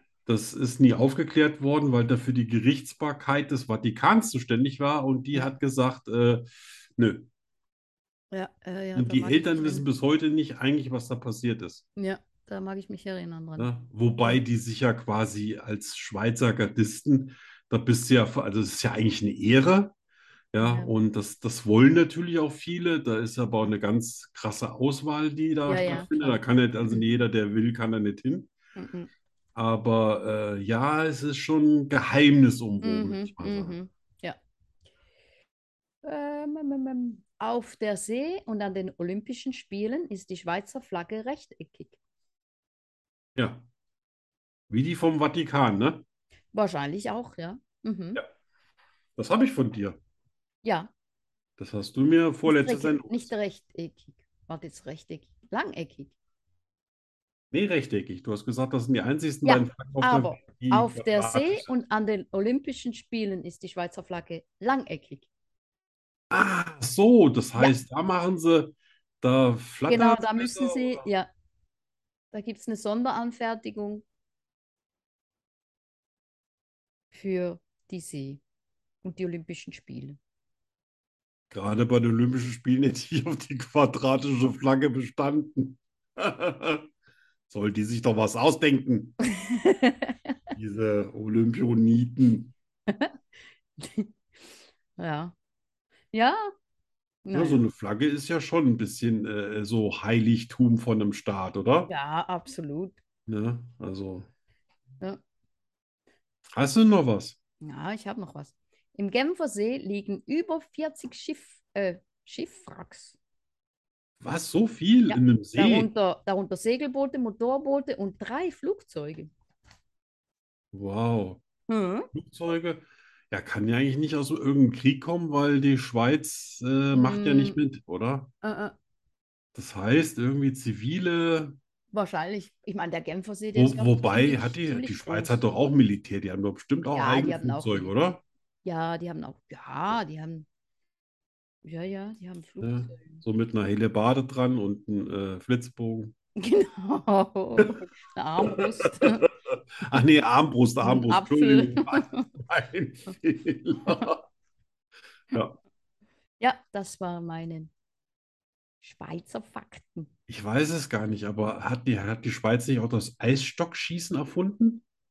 Das ist nie aufgeklärt worden, weil dafür die Gerichtsbarkeit des Vatikans zuständig war und die Ja. hat gesagt, äh, nö. Ja, äh, ja, Und da die mag ich Eltern mich wissen bis heute nicht eigentlich, was da passiert ist. erinnern. Ja, da mag ich mich erinnern dran. Ne? Wobei die sich ja quasi als Schweizer Gardisten, da bist du ja, also es ist ja eigentlich eine Ehre, Ja, Ja. und das, das wollen natürlich auch viele. Da ist aber auch eine ganz krasse Auswahl, die da Ja, ja, stattfindet. klar. Da kann nicht, also Mhm. jeder, der will, kann da nicht hin. Mhm. Aber äh, ja, es ist schon geheimnisumwoben, würde ich mal Mhm, sagen. mhm, ja. Ähm, ähm, ähm, Auf der See und an den Olympischen Spielen ist die Schweizer Flagge rechteckig. Ja. Wie die vom Vatikan, ne? Wahrscheinlich auch, ja. Mhm. Ja. Das habe ich von dir. Ja, Das hast du mir vorletzte nicht, recht, Sendung. nicht rechteckig. Warte jetzt rechteckig. Langeckig. Nee, rechteckig. Du hast gesagt, das sind die einzigsten Ja, beiden Flaggen auf der aber Welt, die Auf der quadratisch See sind. und an den Olympischen Spielen ist die Schweizer Flagge langeckig. Ah, so, das heißt, da machen sie, da flattern Genau, sie da müssen besser, Sie, oder? ja, da gibt es eine Sonderanfertigung für die See und die Olympischen Spiele. Gerade bei den Olympischen Spielen hätte ich auf die quadratische Flagge bestanden. Soll die sich doch was ausdenken, diese Olympioniten. Ja. Ja. Ja, Nein. Ne, so eine Flagge ist ja schon ein bisschen äh, so Heiligtum von einem Staat, oder? Ja, absolut. Ne? Also. Ja. Hast du noch was? Ja, ich habe noch was. Im Genfer See liegen über 40 Schiff, äh, Schiffwracks. Was, so viel Ja, in einem See? Darunter, darunter Segelboote, Motorboote und drei Flugzeuge. Wow. Hm? Flugzeuge. Ja, kann ja eigentlich nicht aus irgendeinem Krieg kommen, weil die Schweiz äh, macht ja nicht Mm. mit, oder? Äh, äh, Das heißt, irgendwie zivile. wahrscheinlich. Ich meine, der Genfer See, der Wo, ist ja auch wobei, ziemlich, hat die, ziemlich die Schweiz groß. hat doch auch Militär, die haben doch bestimmt auch Ja, die eigene haben auch Flugzeuge, Militär. oder? Ja, die haben auch, ja, die haben, ja, ja, die haben Flugzeuge. So mit einer Hellebarde dran und einem äh, Flitzebogen. Genau. Eine Armbrust. Ach Ah, nee, Armbrust, Armbrust, Apfel. Entschuldigung, mein, mein Fehler. Ja, das waren meine Schweizer Fakten. Ich weiß es gar nicht, aber hat die, hat die Schweiz nicht auch das Eisstockschießen erfunden?